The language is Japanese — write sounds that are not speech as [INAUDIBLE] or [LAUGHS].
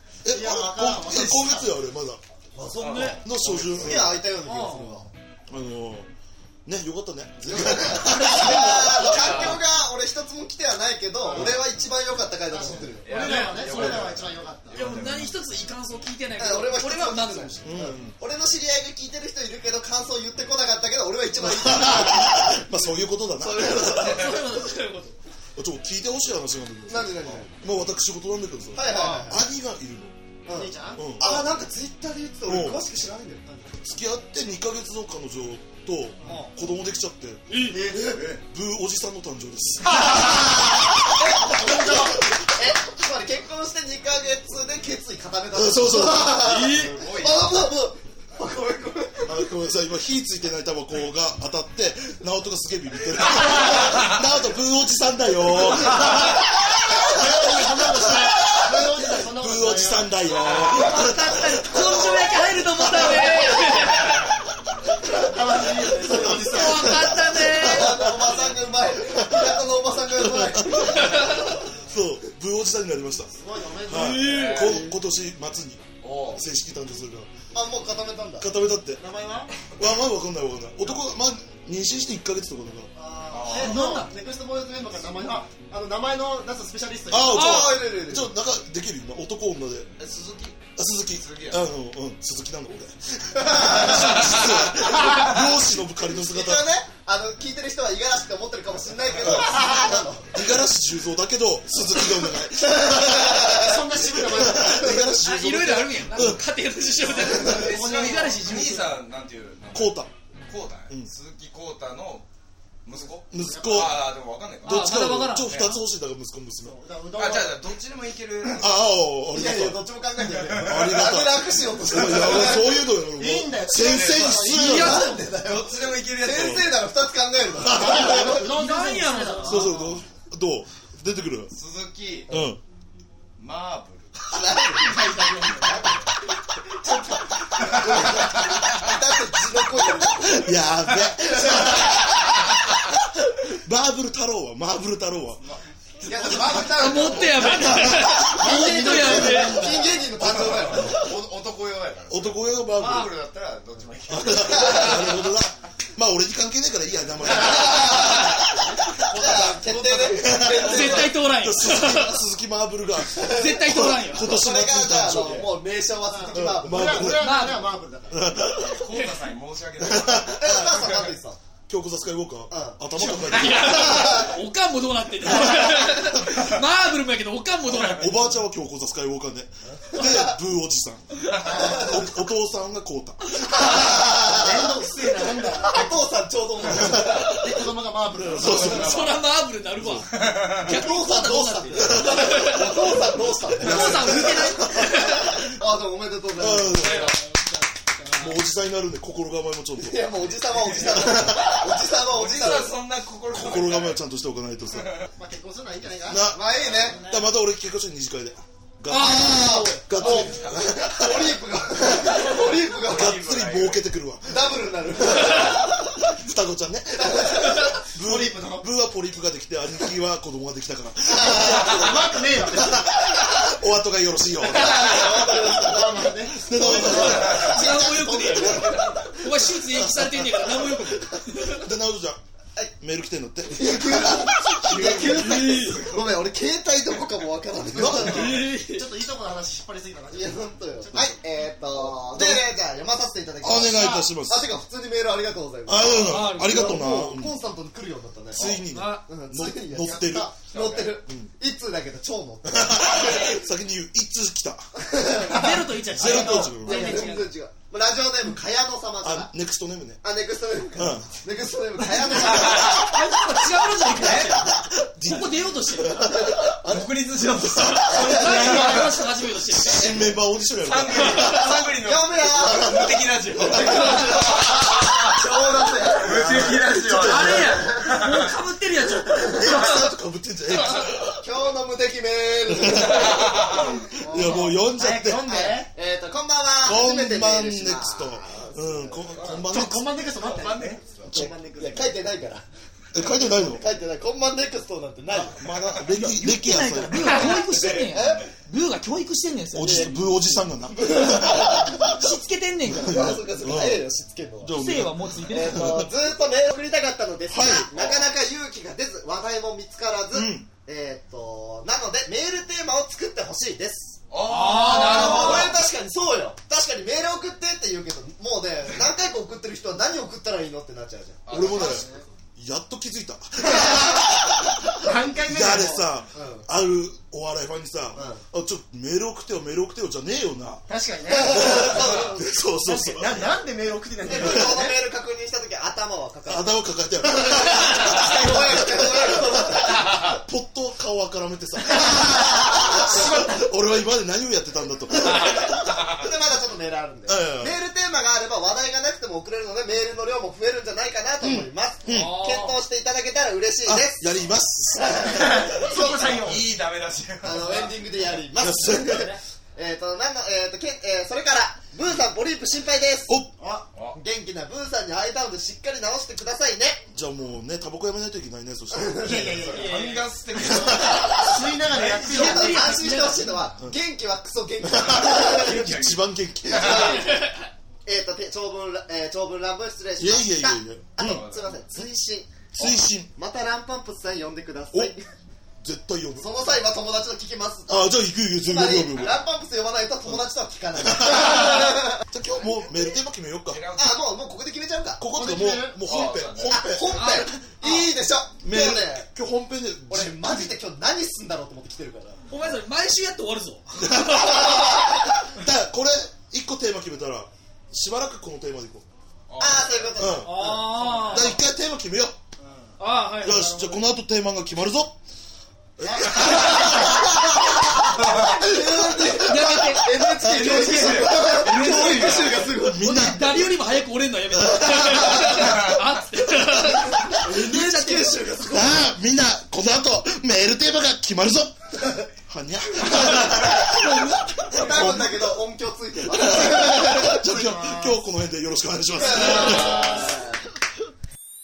えいやわあからん今今月よあれまだまあそんのな初旬次は開いたような気がすあるわのねよかったねでも環境が俺一つも来てはないけど俺は一番良かった回だと思ってるよいや俺らはね、それらは一番良かっでた。も何一ついい感想聞いてないけあど俺は一つ俺らは何だかもしれうん俺の知り合いが聞いてる人いるけど感想言ってこなかったけど俺は一番いいまあそういうことだなないそういうことそういうことちょっと聞いてほしい話があるんだけど何まあで何で私事なんだけどさはいは兄がいるいはい、うん姉ちゃんのうんあなんかツイッターで言ってた俺詳しく知らないんだよ付き合って2ヶ月の彼女と子供できちゃってブーおじさんの誕生ですえつまり結婚して2ヶ月で決意固めたうんそうそうえあもうもうあごめんごめんあごめんなさい今火ついてないタバコが当たって直人がすげえビビってる直人ブーおじさんだよブーそんなことないおじさんだよ確かにこの条約入ると思ったね [LAUGHS] おじさん分かったねおばさんがうまい港のおばさんがうまいそうブーおじさんになりました、すごい、おめでとう。はいこ今年末にお正式誕生するからあもう固めたんだ固めたって名前はわまあ分かんない分かんない男が、まあ、妊娠して1ヶ月とかだからあーえ、なんだネクストボーイズメンバーから名前は、あの、名前の出すスペシャリストあああいるいるいるちょっと中できる今男女で鈴木あ鈴木鈴木あのうん鈴木なの俺そう漁師の仮の一応姿ねあの聞いてる人は五十嵐とか持ってるかもしれないけどなの五十嵐十三だけど鈴木がお願いそんな渋い名前だ五十嵐あ十いろ三いろあるんやなんか家庭の事情だからおお前五十嵐兄十さんなんていうのコータこうだうねん鈴木こうたの息子息子ああでもわかんないかどあっちかだまだわからんちょ二つ欲しいんだから息子娘あからうどんじゃはあじゃあどっちでもいけるああああいりがやいやとどっちも考えてるありがとう楽しようとしてうるいや俺そういうのよいいんだよ先生必要だなんでだよどっちでもいけるやつを先生なら2つ考えるだろうどん先生いらんやろそうそうどうどう出てくる鈴木うんマーブルだって字の声だやーべバーブル太郎はマーブル太郎はいやでもマーブル太郎持ってやべ持ってやべピン芸人の誕生だよお男用やから男親がバマーー [LAUGHS] ブブルルだったらどっちもいけるな [LAUGHS] るほどなまあ俺に関係ないからいいや名前 [LAUGHS] 決定ね絶対通らんよ鈴木鈴木マーブルが絶対通らんよ今年そ末れがじゃああの誕のもう名称は続きは生えマ俺らーブル俺らの名前はマーブルだから。こうたさんに申し訳なおい母さんなんて言ってた今日こそ使いウォーカー頭抱えてるおかんもどうな [LAUGHS] ってんだよマーブルもやけどおかんもどうなってんおばあちゃんは今日こそ使いウォーカーねでブーおじさんお [LAUGHS] お父さんがこうためんどくせえな、なんだ。お父さんちょうど同じで、子供がマーブル。そうそうそらマーブルになるわ逆にお父さんどうしたってお父さんどうしたってお父さん浮いてないあでもおめでとうございまもうおじさんになるんで心構えもちょっとすいやもうおじさんはおじさんだおじさんはおおじじささんんはだそんな心心心構えはちゃんとしておかないとさなまあ結婚するのはいいんじゃないかな。まあいいねだまた俺結婚して二次会でがっああがっつりオリーブがオリーブががっつり儲けてくるわダブルになる [LAUGHS] 双子ちゃん [LAUGHS] ねブーポリープのブーはポリープができて兄貴は子供ができたからうまくねえよ。 [LAUGHS] お後がよろ [LAUGHS] しいよでな何もよくねえお前手術延期されてんねえから何もよくねでなおちゃんメール来てんだってごめん俺携帯どこかもわからないえちょっといいとこの話引っ張りすぎたな。いや本当よはいえーっとでじゃあ読まさせていただきおます願いいたしますあてか普通にメールありがとうございますあうんありがとうなもううんコンスタントに来るようになったねついにねうん乗ついにや乗ってるやた乗ってる一通だけど超乗ってる [LAUGHS] 先に言ういつ来たゼロと1ゼロはと一全然違う全然違うまあラジオネームかやの様かあらネクストネームねあネクストネームかうんネクストネームかやの様あんた違うのじゃねえかここ出ようとしてる独立しようとした何の話を始めようとして新メンバーオーディションやろサングリのやめや無敵ラジオ正月や敵ラジオあれやもうかぶってるやんちょっとエクサとかぶってんじゃんエク [LAUGHS] 今日の無敵メールサいやもう読んじゃって読んでえっとこんばんはこん初めてメばーんねルつしますとうんここんばんちねょ、コンマンネクスト待って。こんばんネクストいや書いてないからつえ書いてないの書いてないこんばんネクストなんてないよまだ歴歴やないそかれらブーが教育してんねんやブーが教育してんねんそれおじブーおじさんがなしつけてんねんからあそうかそうかええよしつけんのはじゃあ性はもうついてるえっとずーっとメール送りたかったのですが、はいなかなか勇気が出ず話題も見つからず、うんえっとなのでメールテーマを作ってほしいですあこれ確かにそうよ確かにメール送ってって言うけどもうね何回か送ってる人は何送ったらいいのってなっちゃうじゃん俺もねやっと気づいた何回目いでやあれもさ、うんあるお笑いファンにさ、あちょっとメール送ってよメール送ってよじゃねえよな確かにね。 [LAUGHS] そうそうそうななんでメール送ってないんだでよこ。のメール確認した時頭はかかる頭抱えてあるポッと顔あからめてさ俺は今まで何をやってたんだと [LAUGHS] でまだちょっとメールあるんで、うんうんメールテーマがあれば話題がなくても送れるのでメールの量も増えるんじゃないかなと思います、うんうん検討していただけたら嬉しいあですやりますそこさんよ。いいダメ出し [LAUGHS] あのエンディングでやります [LAUGHS] えっとなんの、えーとけんえーそれからブーさんポリープ心配ですおあ元気なブーさんに会えたのでしっかり直してくださいねじゃあもうねタバコやめないといけないねそしたらいやいやいやいや。髪が素敵吸いながらやってるよ。逆に安心してほしいのは元気はクソ [LAUGHS] 元気一番元気いやえっとて長文ら、えー長文乱文失礼しいまやいしたやいやあうんと、すいません追伸推進またランパンプスさん呼んでください絶対呼ぶその際は友達と聞きますあじゃあ行く行くつ全ま然り呼ぶ呼ぶランパンプス呼ばないと友達とは聞か [LAUGHS] ないじゃあ今日もうメールテーマ決めようか寺尾あもうもうここで決めちゃうかこことかもうもう本編あ本そうあ編本編いいでしょメ今ー日ルね今日本編で俺マジで今日何すんだろうと思って来てるからお前それ毎週やって終わるぞだからこれ一個テーマ決めたらしばらくこのテーマでいこうああそういうことうんあだから一回テーマ決めようああはいよしじゃあこの後テーマが決まるぞやめて NHK 教育集教育集がすごいみ [LAUGHS] んな [LAUGHS] 誰よりも早く折れんのはやめてあっつって NHK 集がさあみんなこの後メールテーマが決まるぞは [LAUGHS] にゃ多分だけど音響ついて [LAUGHS] [LAUGHS] るじゃあ今日今日この辺でよろしくお願いします